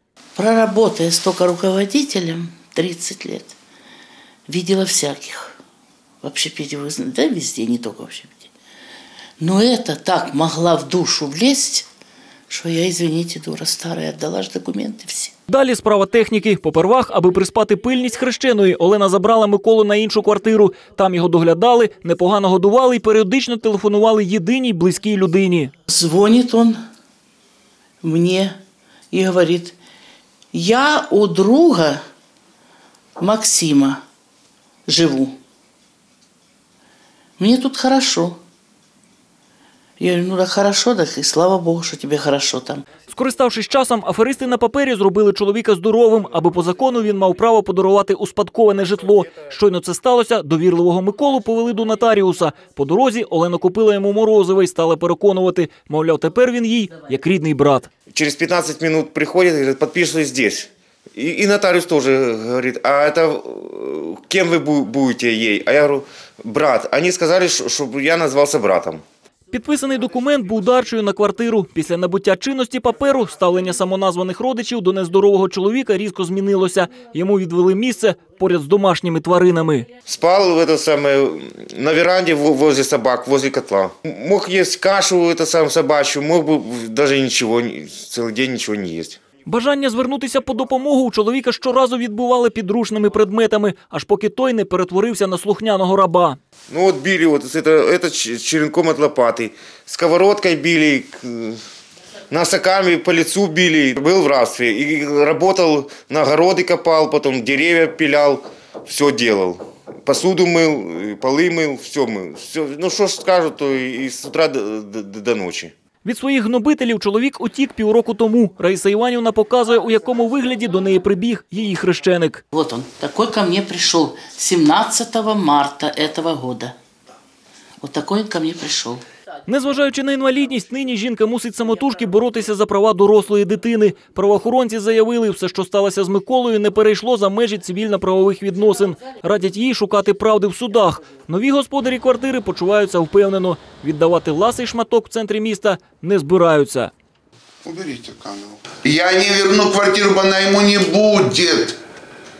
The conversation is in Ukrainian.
Проработая столько руководителем, 30 лет, видела всяких. В общепите, да везде, не только в общепите. Но это так могла в душу влезть, що я, извините, дура стара, я віддала ж документи всі. Далі справа техніки. Попервах, аби приспати пильність хрещеної, Олена забрала Миколу на іншу квартиру. Там його доглядали, непогано годували і періодично телефонували єдиній близькій людині. Дзвонить він мені і говорить: я у друга Максима живу. Мне тут хорошо. Я говорю, ну да хорошо, так и слава Богу, что тебе хорошо там. Скориставшись часом, аферисти на папері зробили чоловіка здоровим, аби по закону він мав право подарувати успадковане житло. Щойно це сталося, довірливого Миколу повели до нотаріуса. По дорозі Олена купила йому морозиво і стала переконувати, мовляв, тепер він їй як рідний брат. Через 15 минут приходит и говорит, подписывай здесь. И, и нотариус тоже говорит, а это э, кем вы будете ей? А я говорю, брат. Они сказали, чтобы я назвался братом. Підписаний документ був дарчою на квартиру. Після набуття чинності паперу ставлення самоназваних родичів до нездорового чоловіка різко змінилося. Йому відвели місце поряд з домашніми тваринами. Спав в саме на веранді возі собак, возі котла. Мог їсти кашу, це сам собачу, мог би навіть нічого цілий день нічого не їсти. Бажання звернутися по допомогу у чоловіка щоразу відбували підручними предметами, аж поки той не перетворився на слухняного раба. Ну от білі, це, черенком від лопати, Сковородка білі, носаками по лицу били. Був в рабстві і працював, на городи копав, потім дерев'я піляв, все робив. Посуду мив, поли мив, все мив. Ну що ж скажуть, то і з утра до ночі. Від своїх гнобителів чоловік утік півроку тому. Раїса Іванівна показує, у якому вигляді до неї прибіг її хрещеник. От он, такой ко мне прийшов 17 марта этого года. Вот такий ко мне пришел. Незважаючи на інвалідність, нині жінка мусить самотужки боротися за права дорослої дитини. Правоохоронці заявили, все, що сталося з Миколою, не перейшло за межі цивільно-правових відносин. Радять їй шукати правди в судах. Нові господарі квартири почуваються впевнено. Віддавати ласий шматок в центрі міста не збираються. Уберите камеру. Я не верну квартиру, она ему не будет.